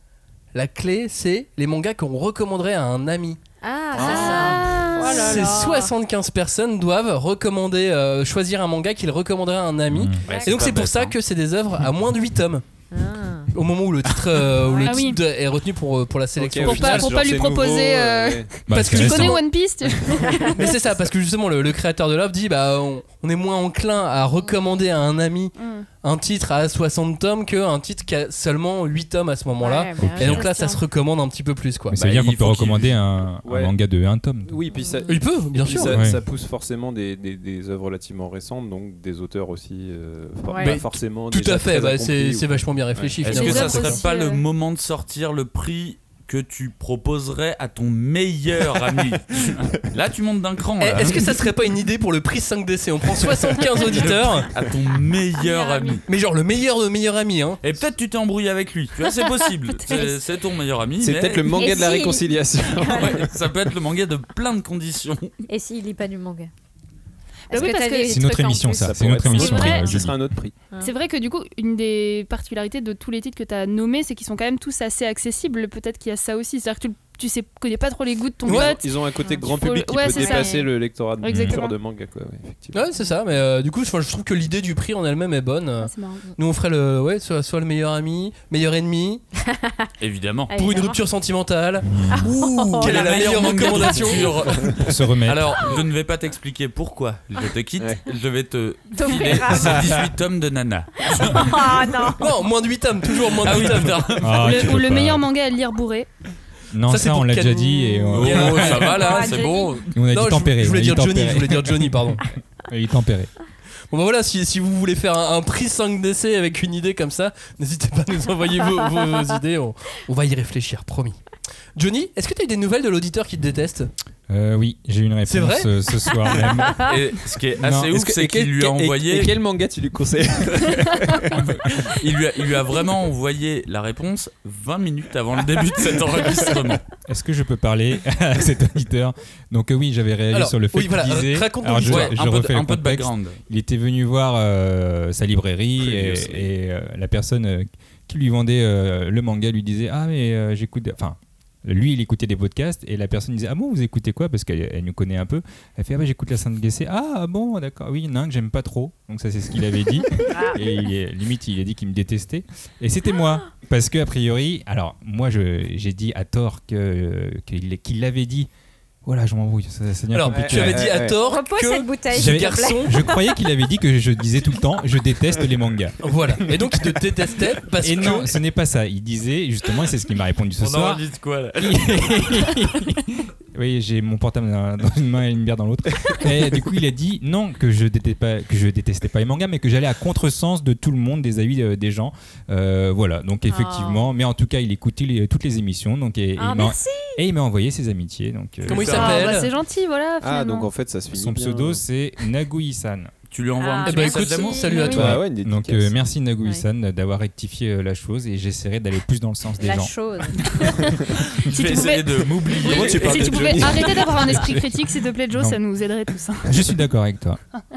la clé c'est les mangas qu'on recommanderait à un ami Ah, Ah. ça. Ces 75 personnes doivent recommander euh, choisir un manga qu'ils recommanderaient à un ami. Mmh. ouais, Et donc pas c'est pour bête, ça hein. que c'est des œuvres à moins de 8 tomes Ah. au moment où le titre, euh, où le Ah oui. titre est retenu pour, euh, pour la sélection Ok, Pour au au final. pas- pour genre, lui c'est proposer, nouveau, euh, ouais. Bah, Parce c'est que je Tu récent. connais One Piece tu- Mais c'est ça, parce que justement, le, le créateur de l'œuvre dit bah, on, on est moins enclin à recommander à un ami Mm. Hum. un titre à 60 tomes qu'un titre qui a seulement 8 tomes à ce moment-là. Ouais, bah, Et donc ouais. là, ça se recommande un petit peu plus, quoi. Mais ça veut Bah, dire il qu'on faut peut qu'il- recommander un, un Ouais. manga de un tome. Oui, puis ça, Bah, Il peut, bien puis sûr. ça, Ouais. ça pousse forcément des, des, des œuvres relativement récentes, donc des auteurs aussi. euh, for- Ouais. pas Mais forcément. Tout déjà à fait, très bah, c'est accomplis c'est ou- vachement bien réfléchi. Est-ce finalement. que Les ça œuvres serait aussi, pas euh, le moment de sortir le prix que tu proposerais à ton meilleur ami Là, tu montes d'un cran. Eh, là. Est-ce que ça serait pas une idée pour le prix 5DC On prend 75 auditeurs, À ton meilleur ami. mais genre le meilleur de meilleur ami, hein. Et peut-être tu t'es embrouillé avec lui. Tu vois, c'est possible. C'est c'est ton meilleur ami. C'est mais- peut-être le manga Et de la si- réconciliation. Ouais, ça peut être le manga de plein de conditions. Et s'il lit pas du manga Bah oui, parce que- C'est notre émission, ça. C'est notre émission. vrai. euh, Ce Julie. serait un autre prix. C'est vrai que du coup, une des particularités de tous les titres que tu as nommés, c'est qu'ils sont quand même tous assez accessibles. Peut-être qu'il y a ça aussi. C'est-à-dire que tu, tu sais, connais pas trop les goûts de ton Ouais. pote. Ils ont un côté Il grand faut le- public qui ouais, peut c'est ça. dépasser le lectorat de Exactement. pur de manga, quoi. ouais, effectivement. Ouais, c'est ça, mais euh, du coup, enfin, je trouve que l'idée du prix en elle-même est bonne. Euh, Ah, c'est marrant. Nous, on ferait le, ouais, soit, soit le meilleur ami, meilleur ennemi, Évidemment. Ah, pour une rupture sentimentale. Oh, Quelle est la meilleure manga de recommandation rupture Pour se remettre. Alors, je ne vais pas t'expliquer pourquoi je te quitte. Ouais. Je vais te filer T'offrir un- ces 18 tomes de Nana. Ah non Non, moins de 8 tomes, toujours moins de 8 tomes. putain. Ah, Le- tu ou peux le pas. meilleur manga à lire bourré. Non, ça, c'est pour on l'a Ken- déjà dit et Oh, on, ça va là, Ah, c'est Johnny. bon. on a Non, dit je, tempéré. je voulais on a dire dit Johnny, tempéré. je voulais dire Johnny, pardon. Il est tempéré. Bon bah voilà, si, si vous voulez faire un, un prix 5DC avec une idée comme ça, n'hésitez pas à nous envoyer vos, vos- vos idées, on, on va y réfléchir, promis. Johnny, est-ce que t'as eu des nouvelles de l'auditeur qui te déteste Euh, oui, j'ai eu une C'est réponse vrai euh, ce soir même. Ah. Et ce qui est Non. assez Est-ce ouf, c'est qu'il lui a envoyé. Et quel manga tu lui conseilles Il lui a, il lui a vraiment envoyé la réponse 20 minutes avant le début de cet enregistrement. Est-ce que je peux parler à cet auditeur Donc euh, oui, j'avais réagi Alors, sur le fait oui, qu'il voilà, disait. raconte ton alors, je, histoire. je un, peu, refais de- le un peu de contexte. background. Il était venu voir euh, sa librairie Previously. et, et, euh, la personne euh, qui lui vendait euh, le manga lui disait ah mais euh, j'écoute enfin lui il écoutait des podcasts et la personne disait ah bon vous écoutez quoi parce qu'elle elle nous connaît un peu elle fait ah bah j'écoute la Sainte Gessé ah ah bon d'accord oui il y en a un que j'aime pas trop donc ça c'est ce qu'il avait dit et il est- limite il a dit qu'il me détestait et c'était moi parce que a priori alors moi je- j'ai dit à tort que euh, qu'il qu'il l'avait dit voilà je m'embrouille ça, ça devient Alors, compliqué. tu Euh, avais Ouais, dit ouais, à ouais. tort Repose que... cette bouteille, ce J'avais- Eh, s'il te plaît. garçon, Je croyais qu'il avait dit que je disais tout le temps, je déteste les mangas. voilà. Et donc il te détestait parce et que... non, ce n'est pas ça. Il disait, justement, et c'est ce qu'il m'a répondu ce On soir. enregistre quoi là Oui, j'ai mon portable dans dans une main et une bière dans l'autre. Et du coup, il a dit non, que je détestais pas, que je détestais pas les mangas, mais que j'allais à contresens de tout le monde, des avis euh, des gens. Euh, voilà, donc effectivement. Mais en tout cas, il écoutait les- toutes les émissions. Donc, et, et Ah, il m'a- merci. et il m'a envoyé ses amitiés. Donc, euh, Comment il Ah, Ah, s'appelle bah, c'est gentil, voilà. Ah, donc finalement. en fait, ça se finit. son bien. pseudo, c'est Nagui-san. Tu lui envoies un Ah, Eh petit ben message écoute, d'amour salut à toi. Bah ouais, une dédicace. Donc, euh, merci Nagui-san d'avoir rectifié euh, la chose et j'essaierai d'aller plus dans le sens des La gens. chose. Je Si vais tu essayer pouvais, de m'oublier. Comment tu parles si de tu pouvais Johnny arrêter d'avoir un esprit critique, s'il te plaît, Joe, Non. ça nous aiderait tous. hein. Je suis d'accord avec toi.